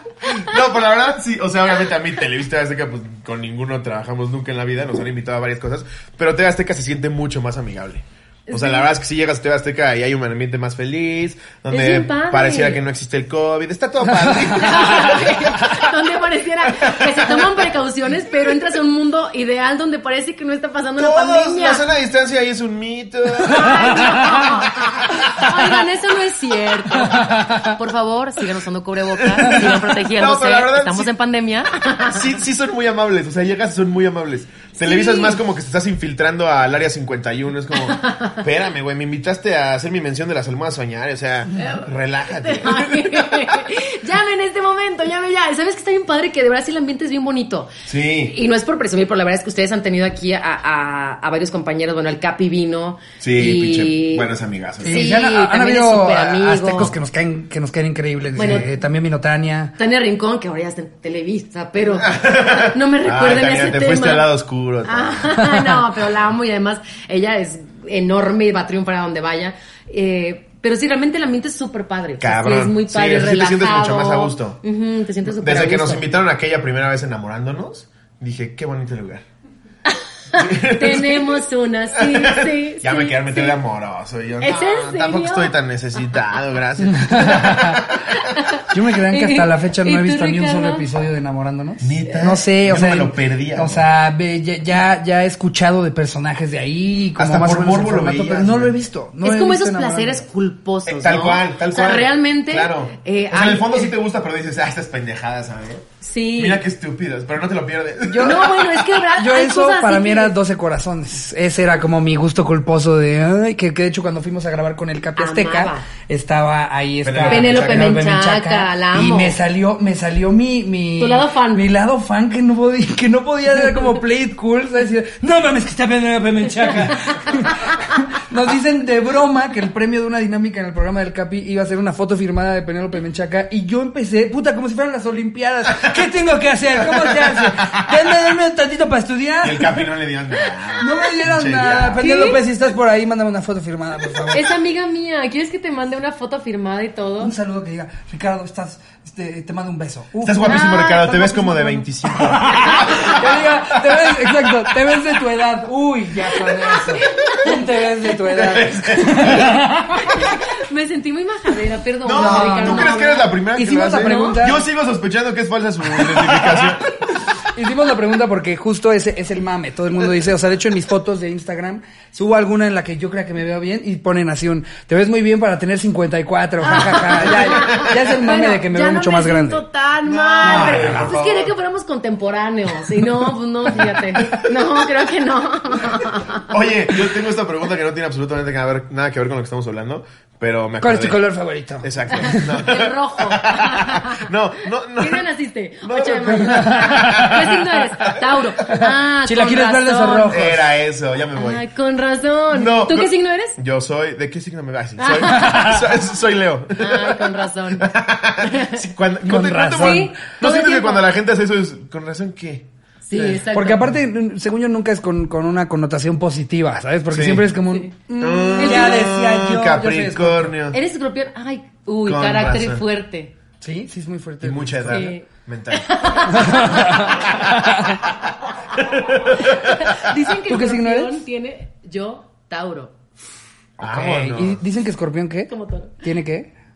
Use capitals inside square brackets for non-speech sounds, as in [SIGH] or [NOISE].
No, pero la verdad, sí. O sea, obviamente a mí Televista Azteca, pues con ninguno trabajamos nunca en la vida. Nos han invitado a varias cosas. Pero TV Azteca se siente mucho más amigable. O sea, la verdad es que si llegas a TV Azteca y hay un ambiente más feliz, Es donde bien padre. pareciera que no existe el COVID. Está todo padre. [LAUGHS] donde pareciera que se toman precauciones, pero entras a un mundo ideal donde parece que no está pasando la Todos, pandemia. la [LAUGHS] zona de distancia ahí es un mito. Oigan, eso no es cierto. Por favor, sigan usando cubrebocas, sigan No, protegiéndose. pero la verdad, Estamos sí. [LAUGHS] en pandemia. sí, sí son muy amables, o sea, llegas y son muy amables. Televisa Sí. es más como que te estás infiltrando al área 51, es [LAUGHS] como, espérame, güey, me invitaste a hacer mi mención de las almohadas soñar, o sea, relájate. llame en este momento, llame ya. ¿Sabes que está bien padre? Que de verdad sí el ambiente es bien bonito. Sí. Y no es por presumir, pero la verdad es que ustedes han tenido aquí a, a- a varios compañeros. Bueno, el Capi vino. Sí, y- pinche buenas amigas. Sí, Sí, ya han, han también es habido súper ah, amigo. aztecos que nos caen, que nos caen increíbles. Bueno. Eh, también vino Tania. Tania Rincón, que ahora ya está en Televisa, [LAUGHS] pero no me Ay, recuerden Tania, ese te tema. fuiste al lado oscuro. Tania. Ah, [LAUGHS] no, pero la amo y además ella es enorme y va a triunfar a donde vaya. Eh, pero sí, realmente el ambiente es súper padre. O sea, sí, Cabrón. es muy Sí, padre, sí te relajado. sientes mucho más a gusto. Ujú, te sientes súper Desde a que nos gusto. invitaron aquella primera vez enamorándonos, dije, qué bonito lugar. Tenemos [LAUGHS] una, sí, sí. Ya sí, me quedaron sí. metido de amoroso. y yo, ¿Es no, en tampoco serio? estoy tan necesitado, [LAUGHS] gracias. [LAUGHS] Yo me crean que hasta la fecha ¿Y no he tú, visto ni un Ricardo? solo episodio de Enamorándonos. ¿Neta? No sé, o Yo sea. me lo perdí, O amor. sea, ve, ya, ya, ya he escuchado de personajes de ahí, como Hasta más por o menos el morbo lo formato, veías, pero no lo he güey. visto. no es he como visto esos Enamorándonos. placeres culposos. Eh, tal ¿no? cual, tal O sea, cual. realmente. Claro. eh, o sea, en hay- el fondo sí te gusta, pero dices, ah, estas pendejadas, ¿sabes? Sí. Mira qué estúpidos, pero no te lo pierdes. no, bueno, es que de verdad, Yo hay eso cosas así para mí que- era 12 corazones. Ese era como mi gusto culposo de ay, que, que de hecho cuando fuimos a grabar con el Capi Azteca Amaba. estaba ahí estaba Penélope Menchaca, la y amo. me salió me salió mi mi Tu lado fan. mi lado fan que no podía que no podía ser como play it cool, ¿sabes? Y, No mames que está Penélope [LAUGHS] Menchaca. Nos dicen de broma que el premio de una dinámica en el programa del Capi iba a ser una foto firmada de Penélope Menchaca y yo empecé, puta, como si fueran las Olimpiadas. ¿Qué tengo que hacer? ¿Cómo se hace? Denme, denme un tantito para estudiar. [LAUGHS] Y el Capi no le dieron nada. No me Che, dieron nada. ya. Penélope, si estás por ahí, mándame una foto firmada, por favor. Es amiga mía. ¿Quieres que te mande una foto firmada y todo? [LAUGHS] Un saludo que diga, Ricardo, estás, este, te mando un beso. Uf. Estás guapísimo, Ah, Ricardo. está Te ves como de guapísimo. 25. [LAUGHS] Que diga, [LAUGHS] te ves, exacto, te ves de tu edad. Uy, ya con eso. Te ves de tu edad. Me sentí muy majadera, perdón. No, No, Ricardo, ¿tú no, crees no. que eres la primera que lo Hicimos la hace? pregunta. Yo sigo sospechando que es falsa su identificación. Hicimos la pregunta porque justo ese es el mame. Todo el mundo dice, o sea, de hecho en mis fotos de Instagram subo alguna en la que yo crea que me veo bien y ponen así un, te ves muy bien para tener 54, jajaja. Ya, ya, ya es el mame Bueno, de que me ya veo no mucho más grande. siento tan mal. hombre, por pues favor. quería que fuéramos contemporáneos. Y no, pues no, fíjate. No, creo que no. Oye, yo tengo esta pregunta que no tiene absolutamente nada que ver, nada que ver con lo que estamos hablando, pero me ¿Cuál es acordé. tu color favorito? [LAUGHS] Exacto. El rojo. [LAUGHS] No, no, no. ¿Qué día naciste? No, 8 de no. mayo. ¿Qué signo eres? Tauro. Ah, Chilaquiles con verdes o razón. rojos. Era eso, ya me voy. Ay, con razón. Eh, No, ¿Tú no. qué signo eres? Ah. Yo soy. ¿De qué signo me vas? Sí, soy, soy, soy [LAUGHS] Leo. Ay, con razón. Sí, cuando- Con no te- no te- razón. Sí, No todo el sientes que tiempo. cuando la gente hace eso es. ¿Con razón qué? Sí, exacto. Porque aparte, n- según yo, nunca es con, con una connotación positiva, ¿sabes? Porque Sí. siempre es como un... "Mm, ya Mm, decía yo, yo soy Capricornio. Eres escorpión. Ay, uy, Con carácter razón. [LAUGHS] fuerte. Sí, sí es muy fuerte. [LAUGHS] Y mucha edad Sí. [LAUGHS] mental. Ah, Dicen que ¿Tú qué signo eres? escorpión tiene yo Tauro. Ok, Vámonos. ¿Y dicen que escorpión qué? Como todo. ¿Tiene qué?